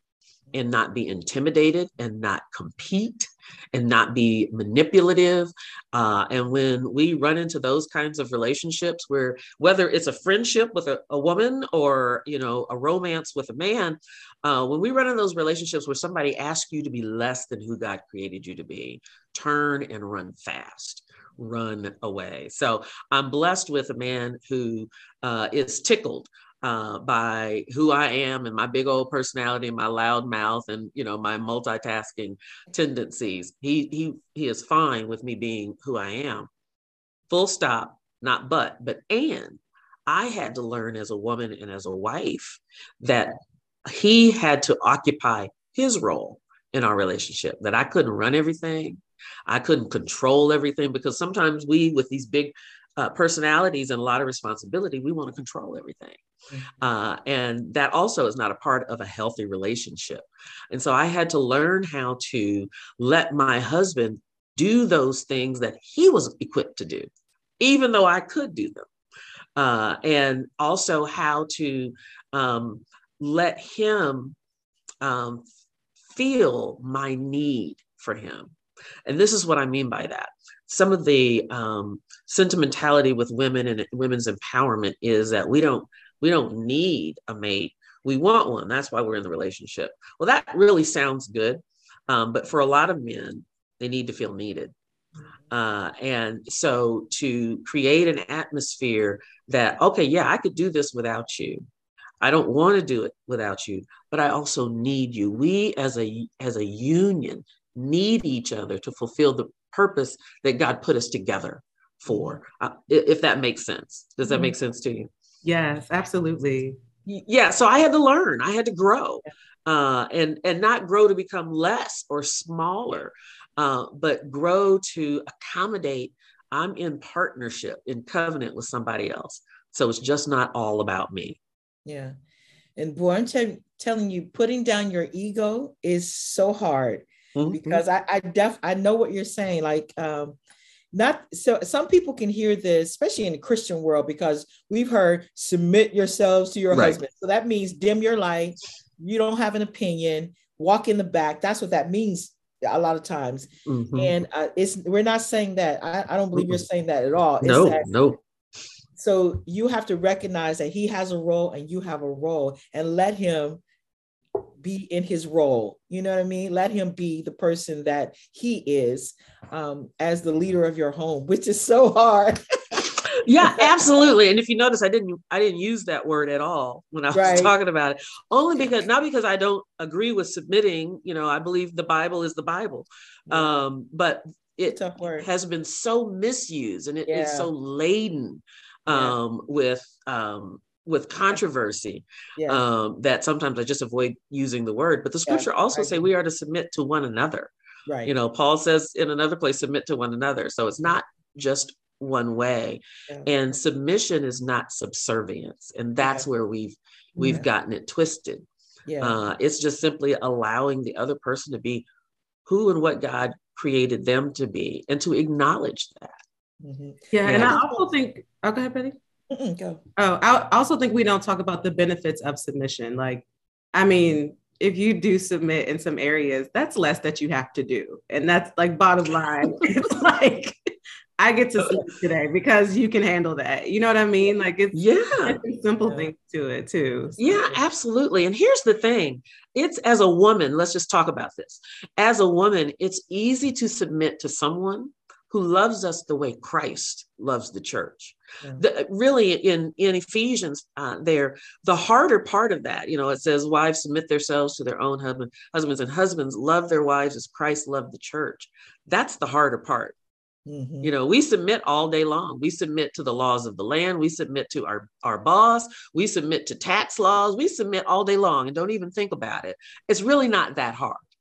and not be intimidated and not compete and not be manipulative. Uh, and when we run into those kinds of relationships where whether it's a friendship with a, a woman or you know a romance with a man, uh, when we run in those relationships where somebody asks you to be less than who God created you to be, turn and run fast run away. So I'm blessed with a man who uh, is tickled uh, by who I am and my big old personality and my loud mouth and you know my multitasking tendencies. He he he is fine with me being who I am. Full stop, not but, but and I had to learn as a woman and as a wife that he had to occupy his role in our relationship, that I couldn't run everything. I couldn't control everything because sometimes we, with these big uh, personalities and a lot of responsibility, we want to control everything. Uh, and that also is not a part of a healthy relationship. And so I had to learn how to let my husband do those things that he was equipped to do, even though I could do them. Uh, and also how to um, let him um, feel my need for him. And this is what I mean by that. Some of the um, sentimentality with women and women's empowerment is that we don't We don't need a mate. We want one. That's why we're in the relationship. Well, that really sounds good. Um, but for a lot of men, they need to feel needed. Uh, and so to create an atmosphere that, okay, yeah, I could do this without you. I don't want to do it without you, but I also need you. We as a as a union need each other to fulfill the purpose that God put us together for. Uh, if that makes sense. Does that mm-hmm. make sense to you? Yes, absolutely. Yeah, so I had to learn. I had to grow. Uh, and and not grow to become less or smaller, uh, but grow to accommodate. I'm in partnership, in covenant with somebody else. So it's just not all about me. Yeah. And boy, I'm t- telling you, putting down your ego is so hard mm-hmm. because I, I def I know what you're saying. Like, um, not so some people can hear this, especially in the Christian world, because we've heard submit yourselves to your right. husband. So that means dim your light, you don't have an opinion, walk in the back. That's what that means a lot of times. Mm-hmm. And uh, it's we're not saying that. I, I don't believe mm-hmm. you're saying that at all. No, that, no. So you have to recognize that he has a role and you have a role and let him be in his role. You know what I mean? Let him be the person that he is um, as the leader of your home, which is so hard. yeah, absolutely. And if you notice, I didn't I didn't use that word at all when I was right. talking about it. Only because not because I don't agree with submitting. You know, I believe the Bible is the Bible, um, but it has been so misused and it yeah. is so laden um, yeah. with um, with controversy yeah. um, that sometimes I just avoid using the word. But the scripture yeah, also say we are to submit to one another. Right. You know, Paul says in another place, submit to one another. So it's not just one way. Yeah. And submission is not subservience. And that's where we've we've gotten it twisted. Yeah. Uh, it's just simply allowing the other person to be who and what God created them to be and to acknowledge that. Mm-hmm. Yeah, yeah, and I also think. Oh, go ahead, Betty. Go. Oh, I also think we don't talk about the benefits of submission. Like, I mean, if you do submit in some areas, that's less that you have to do, and that's like bottom line. it's like I get to sleep today because you can handle that. You know what I mean? Like it's yeah, it's simple yeah. things to it too. So. Yeah, absolutely. And here's the thing: it's as a woman. Let's just talk about this. As a woman, it's easy to submit to someone who loves us the way Christ loves the church. Yeah. The, really, in in Ephesians, uh, there the harder part of that, you know, it says, "Wives submit themselves to their own husband, husbands, and husbands love their wives as Christ loved the church." That's the harder part. Mm-hmm. You know, we submit all day long. We submit to the laws of the land. We submit to our, our boss. We submit to tax laws. We submit all day long and don't even think about it. It's really not that hard.